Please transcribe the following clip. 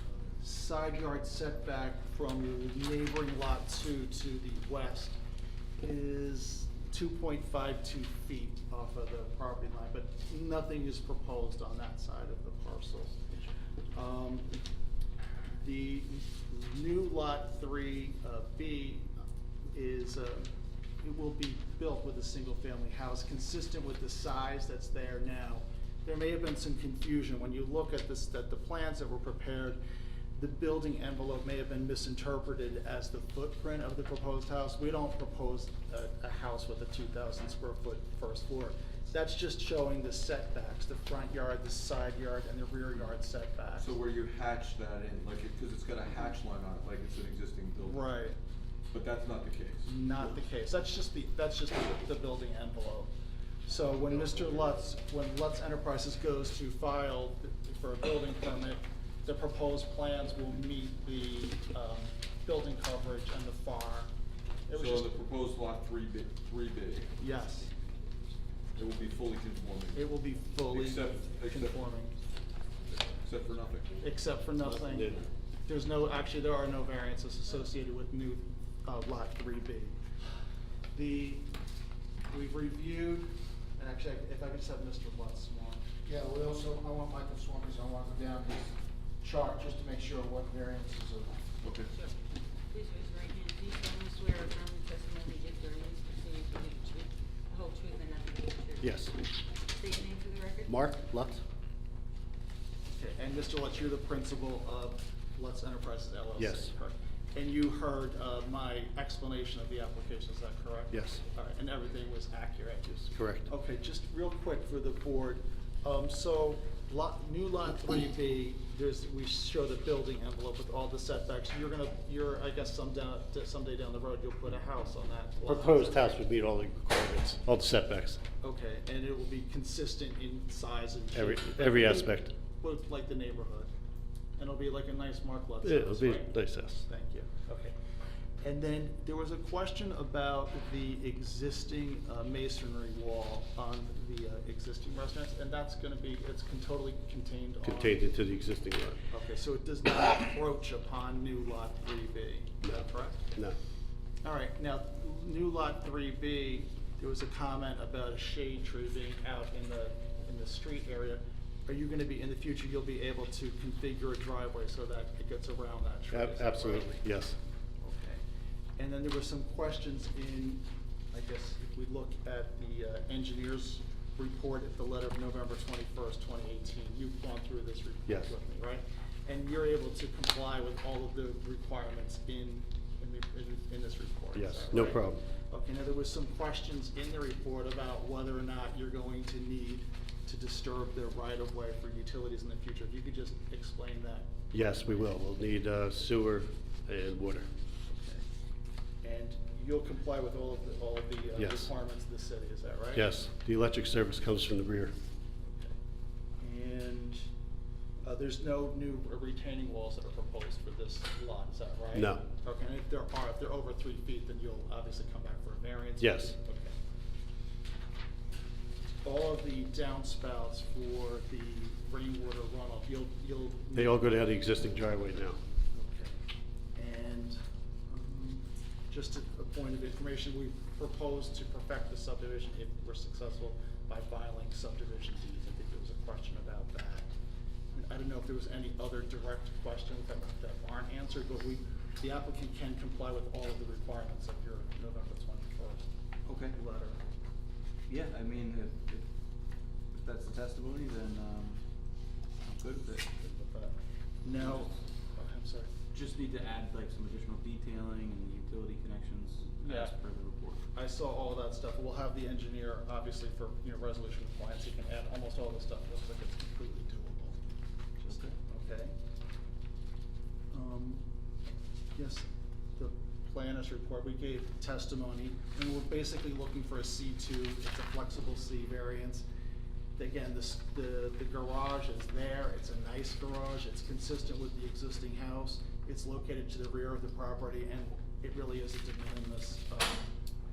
side yard setback from neighboring lot two to the west is 2.52 feet off of the property line, but nothing is proposed on that side of the parcel. Um, The new lot three uh, B is, uh, it will be built with a single-family house, consistent with the size that's there now. There may have been some confusion, when you look at this, that the plans that were prepared, the building envelope may have been misinterpreted as the footprint of the proposed house. We don't propose a, a house with a two thousand square foot first floor. That's just showing the setbacks, the front yard, the side yard, and the rear yard setbacks. So where you hatch that in, like, because it's got a hatch line on it, like it's an existing building. Right, But that's not the case. not the case, that's just the, that's just the, the building envelope. So when Mr. Lutz, when Lutz Enterprises goes to file for a building permit, the proposed plans will meet the, um, building coverage and the FAR. It was So just- the proposed lot three B, three B, Yes, it will be fully conforming. it will be fully Except- except- conforming, Except for nothing. except for nothing. new. There's no, actually, there are no variances associated with new, uh, lot three B. The, we've reviewed, and actually, if I could just have Mr. Lutz sworn. Yeah, we also, I want Michael Swan, because I want to go down his chart just to make sure what variances are. Okay. Sure. Please raise your right hand. Do you solemnly swear or affirm the testimony you give during these proceedings will be the truth, the whole truth, and nothing but the truth? Yes. State your name for the record. Mark Lutz? Okay, and Mr. Lutz, you're the principal of Lutz Enterprises LLC. Yes. correct? And you heard, uh, my explanation of the application, is that correct? Yes. All right, and everything was accurate? Yes, correct. Okay, just real quick for the board, um, so lot, new lot three B, there's, we show the building envelope with all the setbacks. You're gonna, you're, I guess some down, someday down the road, you'll put a house on that lot. Proposed house would meet all the requirements, all the setbacks, Okay, and it will be consistent in size and shape? every, every aspect. With like the neighborhood, and it'll be like a nice Mark Lutz It'll house, be right? a nice house. Thank you, okay. And then there was a question about the existing uh, masonry wall on the uh, existing residence, and that's gonna be, it's con- totally contained on. Contained into the existing lot. Okay, so it does not approach upon new lot three B, is that No. correct? No, All right, now, new lot three B, there was a comment about a shade tree being out in the, in the street area. Are you gonna be, in the future, you'll be able to configure a driveway so that it gets around that tree? Ab- is that right? absolutely, yes. Okay, and then there were some questions in, I guess, if we look at the uh, engineer's report at the letter of November twenty-first, twenty eighteen, you've gone through this report Yes. with me, right? And you're able to comply with all of the requirements in, in the, in, in this report, is Yes, that no right? problem. Okay, now there was some questions in the report about whether or not you're going to need to disturb the right-of-way for utilities in the future. If you could just explain that Yes, we will. We'll need uh, sewer and water. And you'll comply with all of the, all of the uh, Yes. requirements of the city, is that right? Yes, the electric service comes from the rear. And uh, there's no new retaining walls that are proposed for this lot, is that right? No. Okay, and if there are, if they're over three feet, then you'll obviously come back for a variance? Yes. Okay. All of the downspouts for the rainwater runoff, you'll, you'll. They all go down the existing driveway now. Okay, And um, just a a point of information, we propose to perfect the subdivision if we're successful by filing subdivision deeds. I think there was a question about that. And I don't know if there was any other direct questions that that aren't answered, but we, the applicant can comply with all of the requirements of your November twenty-first Okay. letter. Yeah, I mean, if, if, if that's the testimony, then, um, I'm good with it. Good with that. Now, oh, I'm sorry. Just need to add like some additional detailing and utility connections as Yeah. per the report. I saw all of that stuff. We'll have the engineer, obviously, for, you know, resolution compliance, he can add almost all the stuff, looks like it's completely doable. Just, Okay. okay? Um, yes, the planners report, we gave testimony, and we're basically looking for a C two, it's a flexible C variance. Again, this, the, the garage is there, it's a nice garage, it's consistent with the existing house, it's located to the rear of the property, and it really is a de minimis, um,